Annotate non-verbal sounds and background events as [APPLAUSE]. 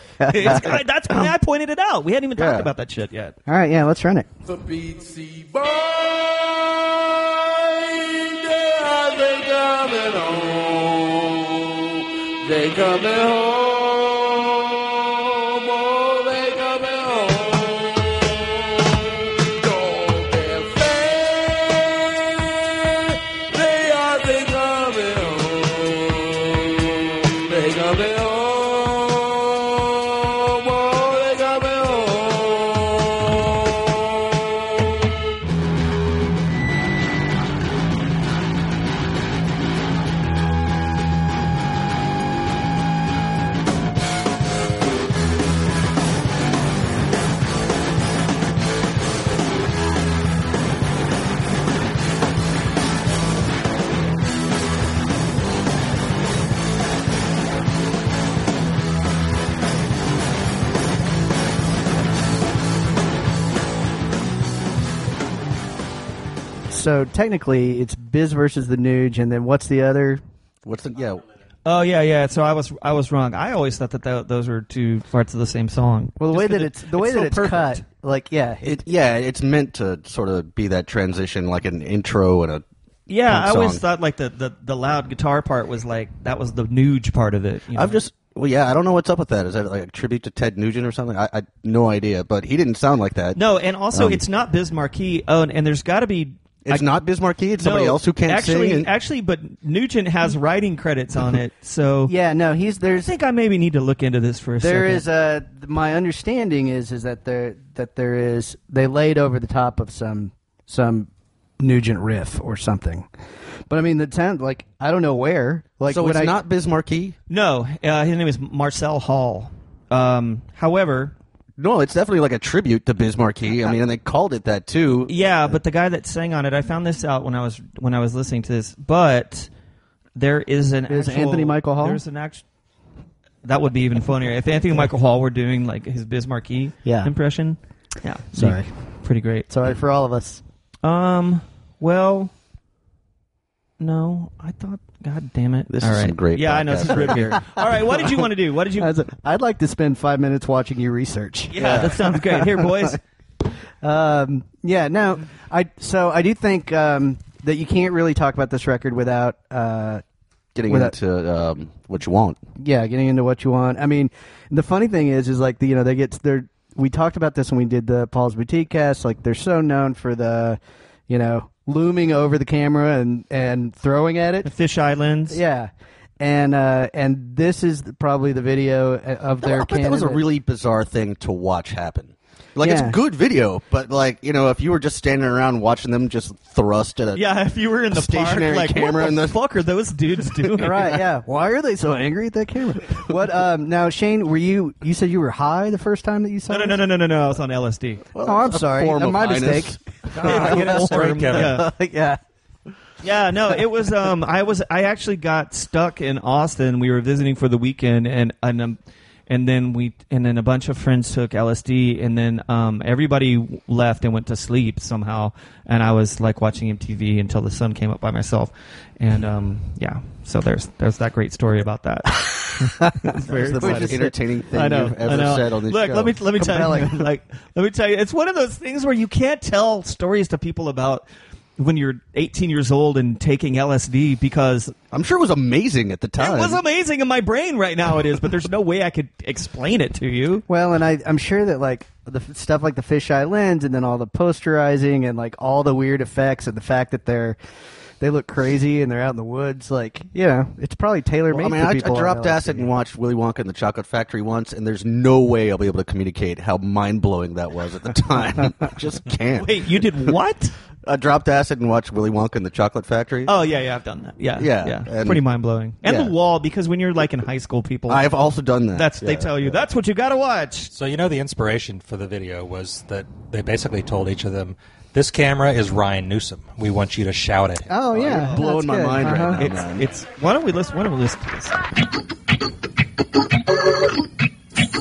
It's- that's why [LAUGHS] I pointed it out. We hadn't even Yeah. talked about that shit yet. All right, yeah, let's run it. The BC Boy, they coming home. They coming home. Oh, they coming home. Don't be afraid. They are they coming home. They coming home. Oh, they coming home. So technically, it's Biz versus the Nuge, and then what's the other? What's the yeah? Oh yeah, yeah. So I was I was wrong. I always thought that tho- those were two parts of the same song. Well, the Just way 'cause that it- it's the way so that it's perfect. cut, like yeah, it, It, yeah, it's meant to sort of be that transition, like an intro and a. Yeah, punk I always song. thought like the, the the loud guitar part was like that was the nuge part of it. you I've know? just. Well, yeah, I don't know what's up with that. Is that like a tribute to Ted Nugent or something? I, I no idea, but he didn't sound like that. no, and also Um, it's not Biz Marquee. Oh, and, and there's got to be it's I- not Bismarcky. It's somebody no, else who can't actually, sing. and- Actually, but Nugent has writing credits [LAUGHS] on it, so yeah. No, he's I there's think I maybe need to look into this for a there second. is a my understanding is is that there that there is they laid over the top of some some Nugent riff or something, but I mean the sound like I don't know where like so when it's I, not Bismarcky. no, uh, his name is Marcel Hall. Um, however, No, it's definitely like a tribute to Bismarcky. I mean, and they called it that too. Yeah, but the guy that sang on it, I found this out when I was when I was listening to this. But there is an Is actual- Anthony Michael Hall? There's an actual. That would be even funnier if Anthony Michael Hall were doing like his Biz Marquee Yeah. impression. Yeah, [LAUGHS] Sorry. pretty great. sorry for all of us. Um, well, no, I thought. God damn it! This All is right. some great Yeah, I know this podcast is right ripped here. All right, what did you want to do? [LAUGHS] What did you? As a, I'd like to spend five minutes watching you research. yeah, that sounds great. [LAUGHS] Here, boys. Um, yeah, no, I so I do think um, that you can't really talk about this record without uh, Getting Without- into um, what you want. yeah, getting into what you want. I mean, the funny thing is, is like the, you know they get they're we talked about this when we did the Paul's Boutique cast. Like they're so known for the, you know, looming over the camera and and throwing at [LAUGHS] it. Fish Islands. Yeah, and uh, and this is probably the video uh, of their. Well, but that was a candidate. really bizarre thing to watch happen. Like Yeah. it's good video, but like you know, if you were just standing around watching them just thrust at a Yeah, if you were in the Stationary park, like camera what in the the- fuck are those dudes doing? right yeah why are they so angry at that [LAUGHS] camera what um now shane were you you said you were high the first time that you saw No, no, this? no, no, no, no, no. I was on LSD. oh, i'm a sorry form Uh, of my highness. [LAUGHS] mistake Oh, Ah, get [LAUGHS] us straight, Warm, Kevin. Yeah. [LAUGHS] yeah yeah, no, it was. Um, I was. I actually got stuck in Austin. We were visiting for the weekend, and and um, and then we and then a bunch of friends took LSD, and then um, everybody left and went to sleep somehow. And I was like watching MTV until the sun came up by myself, and um, yeah. So there's there's that great story about that. [LAUGHS] It's very It's the exciting. most entertaining thing I know, you've I ever know. said on this Look, show. let me let me tell Compelling. you, [LAUGHS] like let me tell you, it's one of those things where you can't tell stories to people about when you're 18 years old and taking LSD because I'm sure it was amazing at the it time. was amazing in my brain right now. It is, but there's no way I could explain it to you. well and i i'm sure that like the f- stuff like the fisheye lens and then all the posterizing and like all the weird effects and the fact that they're they look crazy and they're out in the woods like you know it's probably tailor made Well, I mean, for I, I people on dropped LSD. acid and watched Willy Wonka and the Chocolate Factory once, and there's no way I'll be able to communicate how mind blowing that was at the time. I just can't. Wait, you did what? I dropped acid and watched Willy Wonka and the Chocolate Factory. Oh yeah, yeah, I've done that. Yeah, Yeah, yeah. It's and- pretty mind blowing. And yeah. the wall because when you're like in high school, people I've also done that. that's they Yeah. tell you that's what you got to watch. So you know the inspiration for the video was that they basically told each of them, "This camera is Ryan Newsom. We want you to shout at him." oh yeah you're that's blowing my good. uh-huh. mind right It's, now. man. it's why don't we listen? Why don't we listen to this?